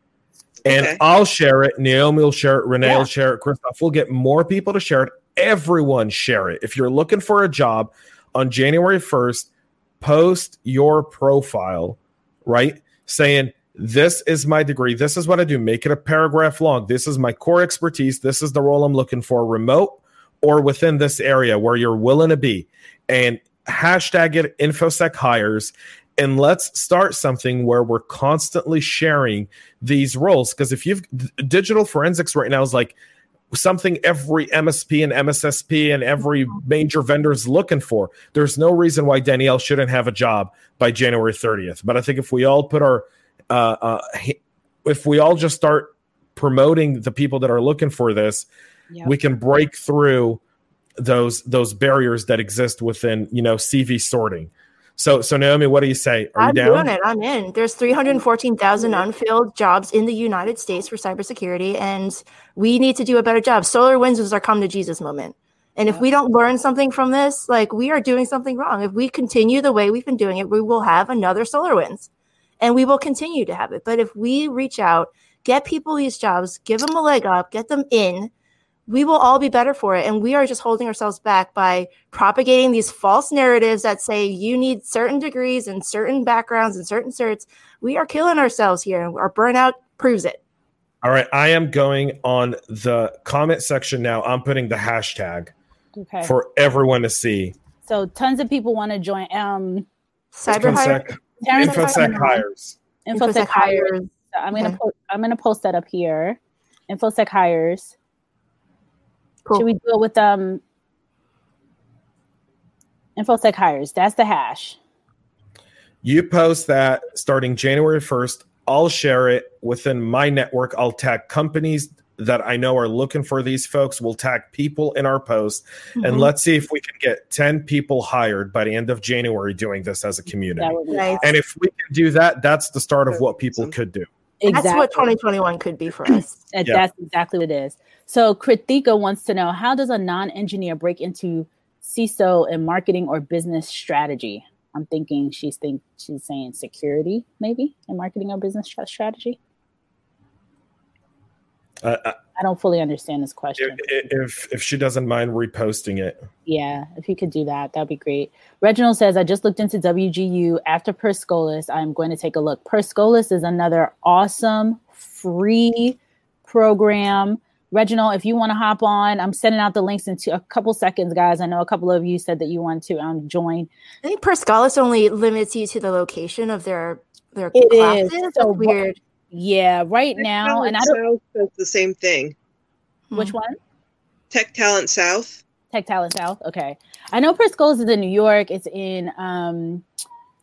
And Okay. I'll share it. Naomi will share it. Renee Yeah. will share it. Christoph will get more people to share it. Everyone share it. If you're looking for a job on January 1st, post your profile, right? Saying, this is my degree. This is what I do. Make it a paragraph long. This is my core expertise. This is the role I'm looking for, remote or within this area where you're willing to be. And hashtag it infosec hires and let's start something where we're constantly sharing these roles. Because if you've digital forensics right now is like something every msp and mssp and every major vendor is looking for. There's no reason why danielle shouldn't have a job by january 30th but i think if we all put our uh, uh, if we all just start promoting the people that are looking for this Yep. we can break through those those barriers that exist within you know CV sorting. So so Naomi, what do you say? Are I'm you down? doing it. I'm in. There's 314,000 unfilled jobs in the United States for cybersecurity, and we need to do a better job. SolarWinds was our come to Jesus moment. And if we don't learn something from this, like we are doing something wrong. If we continue the way we've been doing it, we will have another SolarWinds, and we will continue to have it. But if we reach out, get people these jobs, give them a leg up, get them in, we will all be better for it. And we are just holding ourselves back by propagating these false narratives that say you need certain degrees and certain backgrounds and certain certs. We are killing ourselves here. and Our burnout proves it. All right, I am going on the comment section now. I'm putting the hashtag Okay. for everyone to see. so tons of people want to join. Um, Cyber hire, Infosec, Terrence infosec hires. Infosec hires. hires. I'm gonna Okay. post, I'm gonna post that up here. Infosec hires. Cool. Should we do it with um Infosec hires? That's the hash. You post that starting January 1st. I'll share it within my network. I'll tag companies that I know are looking for these folks. We'll tag people in our post and Mhm. let's see if we can get 10 people hired by the end of January doing this as a community. That would be Nice. And if we can do that, that's the start of what people could do. That's what 2021 could be for us. And Yeah. That's exactly what it is. So Kritika wants to know how does a non-engineer break into CISO in marketing or business strategy? I'm thinking she's think she's saying security, maybe in marketing or business strategy. Uh, uh, I don't fully understand this question. if, if if she doesn't mind reposting it, Yeah, if you could do that, that'd be great. Reginald says, I just looked into WGU after Per Scholas. I'm going to take a look. Per Scholas is another awesome free program. Reginald, if you want to hop on, I'm sending out the links in two, a couple seconds, guys. I know a couple of you said that you want to um, join. I think Per Scholas only limits you to the location of their their It is. classes. So That's what- weird. Yeah, right now, and I don't. South does the same thing. Which one? Tech Talent South. Tech Talent South. Okay, I know Per Scholas is in New York. It's in um,